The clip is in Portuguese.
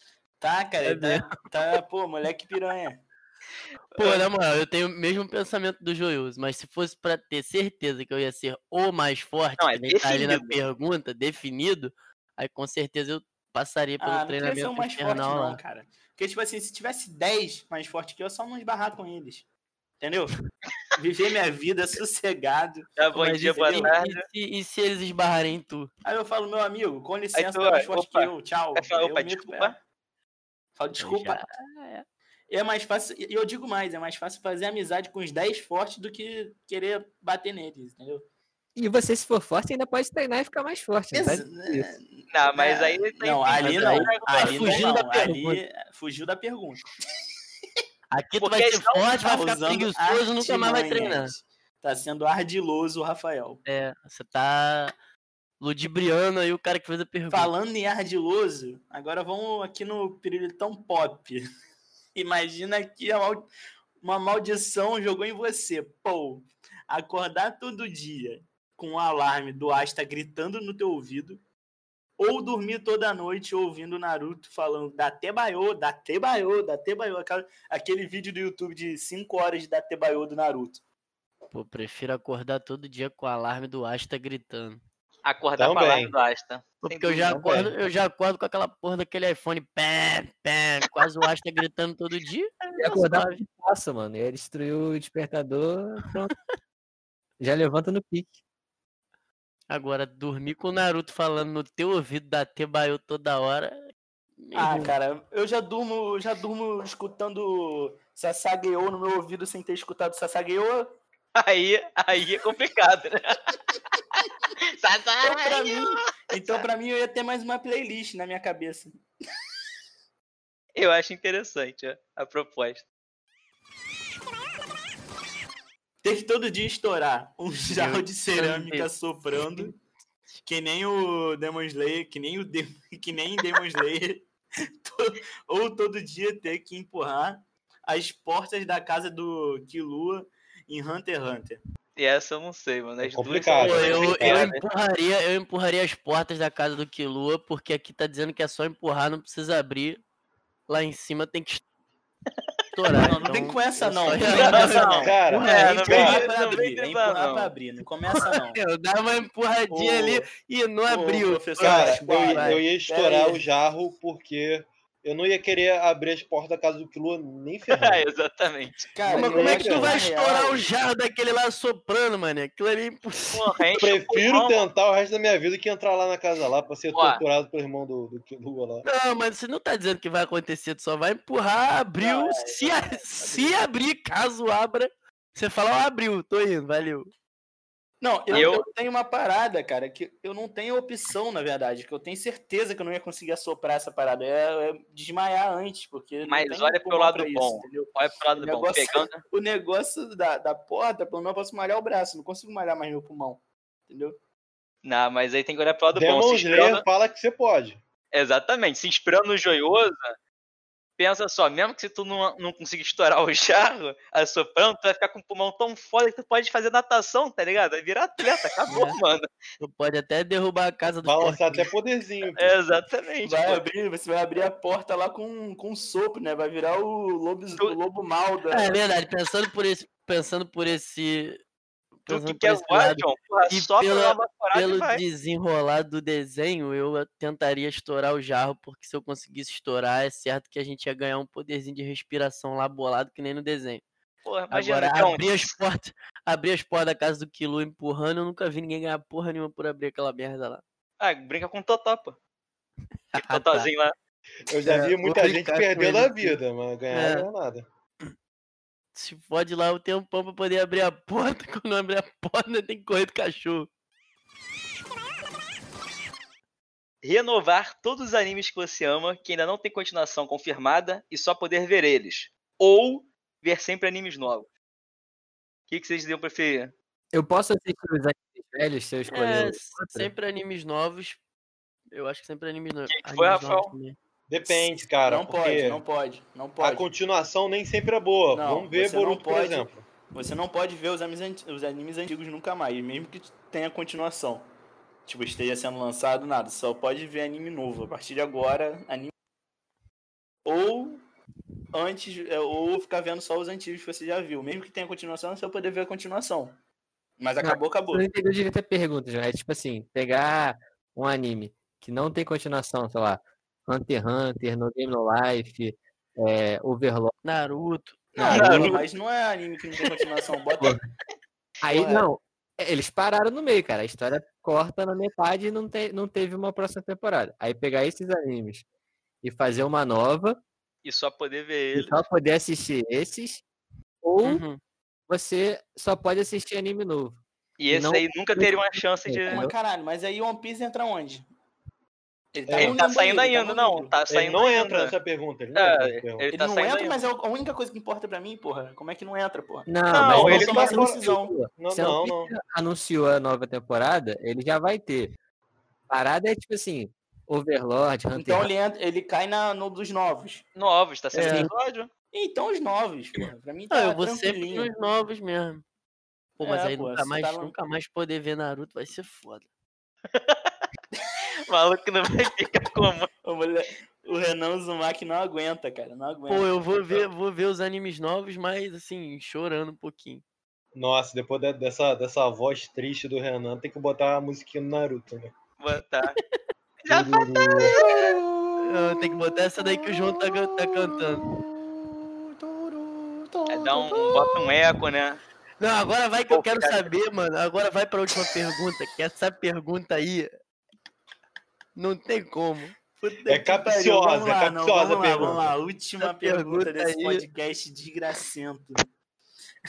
Tá, cara, tá, tá, pô, moleque piranha. Pô, É. na moral, eu tenho o mesmo pensamento do Joioso, mas se fosse pra ter certeza que eu ia ser o mais forte, Não, é que nem tá ali na definido. pergunta, definido, aí com certeza eu passaria pelo Ah, não queria ser treinamento o mais forte, infernal não, lá. cara. Porque, tipo assim, se tivesse 10 mais forte que eu, eu só não esbarrar com eles. Entendeu? Viver minha vida sossegado. Tá, bom Mas é dia, e boa se- tarde. E se, e se eles esbarrarem em tu? Aí eu falo, meu amigo, com Aí licença, tu tá mais vai, forte opa. que eu, tchau. Aí fala, Eu opa, meto o pé. desculpa. Falo, desculpa. já- É mais fácil, e eu digo mais, é mais fácil fazer amizade com os 10 fortes do que querer bater neles, entendeu? E você, se for forte, ainda pode treinar e ficar mais forte. não faz isso. Não, É. mas aí tem- né? Não, tem- ali mas não. aí- Ali fugiu não, da ali fugiu da pergunta. Aqui tu Porque vai ser eles não forte, vai ficar Tá usando preguiçoso, nunca mais vai artimanhas. treinar. Tá sendo ardiloso o Rafael. É, você tá ludibriando aí o cara que fez a pergunta. Falando em ardiloso, agora vamos aqui no Pirilitão Pop. Imagina que a mal- uma maldição jogou em você. Pô, acordar todo dia com o alarme do Asta gritando no teu ouvido, ou dormir toda noite ouvindo Naruto falando da Tebayo, da Tebayo, da Tebayo, aquele vídeo do YouTube de 5 horas da Tebayo do Naruto. Pô, prefiro acordar todo dia com o alarme do Asta gritando. Acordar Também. pra lá do Asta. Pô, Sem Porque eu já, dúvida. acordo, eu já acordo com aquela porra daquele iPhone, pé, pé, quase o Asta gritando todo dia. E acordar de passa, mano. E aí destruiu o despertador, pronto. Já levanta no pique. Agora, dormir com o Naruto falando no teu ouvido da Tebayo toda hora. meu Ah, irmão, cara, eu já durmo, eu já durmo escutando Sasageyo no meu ouvido sem ter escutado Sasageyo. Aí, aí é complicado, né? Então pra, Sasai! mim, então, pra mim, eu ia ter mais uma playlist na minha cabeça. Eu acho interessante ó, a proposta. Ter que todo dia estourar um jarro de cerâmica Deus. soprando, que nem o Demon Slayer, que nem o Dem- que nem Demon Slayer. To- Ou todo dia ter que empurrar as portas da casa do Killua em Hunter x Hunter. E essa eu não sei, mano. As É duas complicado. são Pô, eu, eu complicadas. né? empurraria, eu empurraria as portas da casa do Killua, porque aqui tá dizendo que é só empurrar, não precisa abrir. Lá em cima tem que estourar. Não, não vem então, com essa eu não. só Não vem ia- com essa não. Cara, É, não vem- cara, empurrar pra não vem abrir, é tentar, empurrar não. pra abrir, não começa não. Eu dava uma empurradinha Ô, ali e não ô, abriu. professor, cara, Vai, eu, ia- vai. eu ia estourar Pera aí. o jarro porque eu não ia querer abrir as portas da casa do Kilo nem É, ferrando. exatamente. Cara, Mas como é que tu Caraca, vai na estourar real, o jarro daquele lá soprando, mano? Aquilo ali é impossível. Porra, enche o Prefiro pulmão, tentar o resto da minha vida que entrar lá na casa lá pra ser Ó. torturado pelo irmão do, do Killua lá. Não, mas você não tá dizendo que vai acontecer, tu só vai empurrar, abriu. é, se, a- se abrir, caso abra, você fala, ó, abriu, tô indo, valeu. Não, eu, Eu- eu tenho uma parada, cara, que eu não tenho opção, na verdade, que eu tenho certeza que eu não ia conseguir assoprar essa parada. É, é desmaiar antes, porque. não Mas tem olha pro pulmão lado pra isso, bom. entendeu? Olha pro lado O do bom. negócio- é- Pegando. O negócio da, da porta, pelo menos eu posso malhar o braço, não consigo malhar mais meu pulmão. Entendeu? Não, mas aí tem que olhar pro lado bom. Demon Se inspirando- Slayer fala que você pode. Exatamente. Se inspirando no Joiosa, pensa só, mesmo que se tu não, não consiga estourar o jarro, assoprando, tu vai ficar com o pulmão tão foda que tu pode fazer natação, tá ligado? Vai virar atleta, acabou, É. mano. Tu pode até derrubar a casa do Balançar até poderzinho. É. pô. Exatamente. Vai pô. abrir, você vai abrir a porta lá com, com um sopro, né? Vai virar o lobo, Tu- o lobo mal da. É verdade, pensando por esse. Pensando por esse. Tu que Pensando quer esse voar, lado, John, porra, E só pela- pela vaporada e pelo vai. desenrolar do desenho, eu tentaria estourar o jarro, porque se eu conseguisse estourar, é certo que a gente ia ganhar um poderzinho de respiração lá bolado, que nem no desenho. Porra, imagina, um Agora, John, abrir as portas, abrir as portas da casa do Kilo empurrando, eu nunca vi ninguém ganhar porra nenhuma por abrir aquela merda lá. ah, brinca com o Totó, pô. Aquele Tá. Totózinho lá. Eu já É, vi vou muita gente brincar com perdendo ele a aqui. vida, mas ganhar É. não é nada. Se fode lá o tempão pra poder abrir a porta, quando abrir a porta, ainda tem que correr do cachorro. Renovar todos os animes que você ama, que ainda não tem continuação confirmada, e só poder ver eles. Ou ver sempre animes novos. O que, que vocês iam preferir? Eu posso assistir os animes velhos se eu escolher. É, o- sempre animes novos. Eu acho que sempre animes no- Que que animes foi, novos. Rafael? também. Depende, cara. não porque pode, não pode, não A pode. continuação nem sempre é boa. Não, Vamos ver você não Boruto, por pode. exemplo. Você não pode ver os animes, anti- os animes antigos nunca mais, mesmo que tem a continuação. Tipo, esteja sendo lançado, nada. Só pode ver anime novo. A partir de agora, anime. Ou antes. é, Ou ficar vendo só os antigos que você já viu. Mesmo que tenha continuação, você vai poder ver a continuação. Mas acabou, acabou. Eu não entendi direito a pergunta, João. É tipo assim, pegar um anime que não tem continuação, sei lá, Hunter x Hunter, No Game No Life, é, Overlord. Naruto. Não, mas não é anime que não tem continuação. Bota. Aí, Ué. não, é, eles pararam no meio, cara. A história corta na metade e não, te, não teve uma próxima temporada. Aí pegar esses animes e fazer uma nova E só poder ver e ele. só poder assistir esses, ou Uhum. você só pode assistir anime novo. E esse não- aí nunca teria uma chance de. Mas caralho, mas aí One Piece entra onde? É, Ele no tá limbo saindo ele ainda, no não. limbo. Tá Ele saindo não ainda. entra nessa pergunta. Ele não É, entra nessa pergunta. Ele Ele tá não saindo entra, ainda. mas é a única coisa que importa pra mim, porra. Como é que não entra, porra? Não, Não, mas ele você tá não agora- anunciou. Não, Se a não, Netflix anunciou a nova temporada, ele já vai ter. Parada é tipo assim, Overlord, Hunter Então x ele, entra- ele cai na, no dos novos. Novos, tá saindo É. episódio. Então os novos, porra. Pra mim tá Não, eu vou sempre tranquilinho. nos novos mesmo. Pô, mas É, aí pô, nunca, você mais, tá lá- nunca mais poder ver Naruto vai ser foda. O maluco não vai ficar como. O, mole- o Renan Zumac não aguenta, cara. Não Pô, aguenta. eu vou então ver, vou ver os animes novos, mas assim, chorando um pouquinho. Nossa, depois de- dessa, dessa voz triste do Renan, tem que botar a musiquinha do Naruto, né? Tá. Já Eu tenho que botar essa daí que o João tá, can- tá cantando. É, dá um, bota um eco, né? Uhum. Não, agora vai que eu Pô, quero cara. saber, mano. Agora vai pra última pergunta, que essa pergunta aí não tem como. Puta é que pariu, capciosa, vamos é lá, não, capciosa a vamos lá, vamos pergunta. lá. Última Essa pergunta, pergunta desse aí- podcast desgracento.